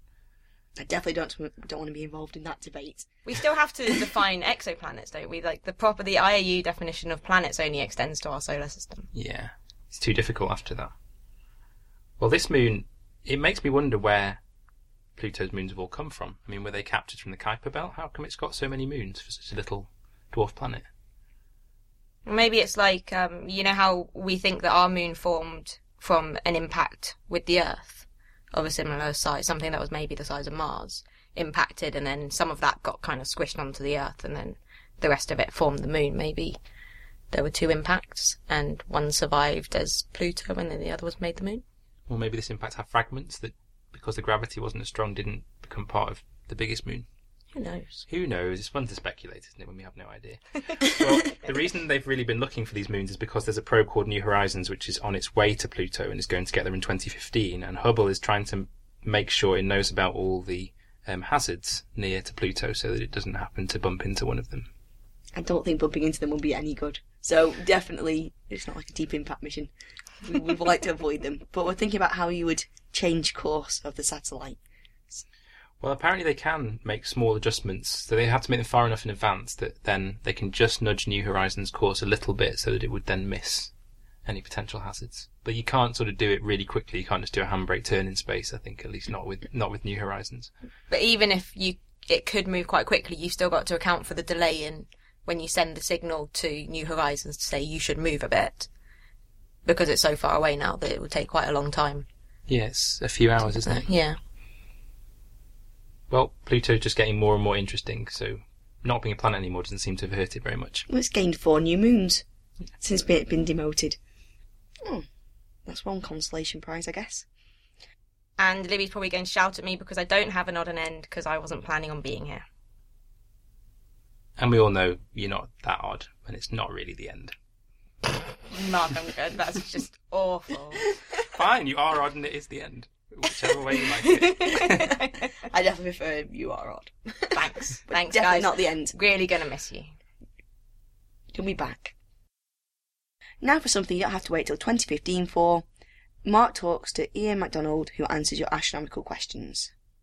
I definitely don't don't want to be involved in that debate. We still have to define exoplanets, don't we? Like the proper the IAU definition of planets only extends to our solar system. Yeah, it's too difficult after that. Well, this moon, it makes me wonder where Pluto's moons have all come from. I mean, were they captured from the Kuiper Belt? How come it's got so many moons for such a little dwarf planet? Maybe it's like um, you know how we think that our moon formed from an impact with the Earth of a similar size, something that was maybe the size of Mars, impacted, and then some of that got kind of squished onto the Earth, and then the rest of it formed the moon. Maybe there were two impacts, and one survived as Pluto, and then the other was made the moon. Or maybe this impact had fragments that, because the gravity wasn't as strong, didn't become part of the biggest moon. Who knows? Who knows? It's fun to speculate, isn't it, when we have no idea? well, the reason they've really been looking for these moons is because there's a probe called New Horizons, which is on its way to Pluto and is going to get there in 2015. And Hubble is trying to make sure it knows about all the um, hazards near to Pluto so that it doesn't happen to bump into one of them. I don't think bumping into them will be any good. So definitely, it's not like a deep impact mission. We would like to avoid them, but we're thinking about how you would change course of the satellite. Well, apparently they can make small adjustments, so they have to make them far enough in advance that then they can just nudge New Horizons' course a little bit so that it would then miss any potential hazards. But you can't sort of do it really quickly. You can't just do a handbrake turn in space. I think at least not with not with New Horizons. But even if you it could move quite quickly, you've still got to account for the delay in when you send the signal to New Horizons to say you should move a bit, because it's so far away now that it would take quite a long time. Yes, a few hours, isn't it? Yeah. Well, Pluto's just getting more and more interesting, so not being a planet anymore doesn't seem to have hurt it very much. Well, it's gained four new moons since it's been demoted. Oh, that's one consolation prize, I guess. And Libby's probably going to shout at me because I don't have an odd and end because I wasn't planning on being here. And we all know you're not that odd, and it's not really the end. Mark, I'm good. That's just awful. Fine, you are odd, and it is the end. Whichever way you like it. I definitely prefer you are odd. Thanks. But Thanks, definitely guys. not the end. Really gonna miss you. You'll be back. Now for something you don't have to wait till 2015 for. Mark talks to Iain McDonald, who answers your astronomical questions.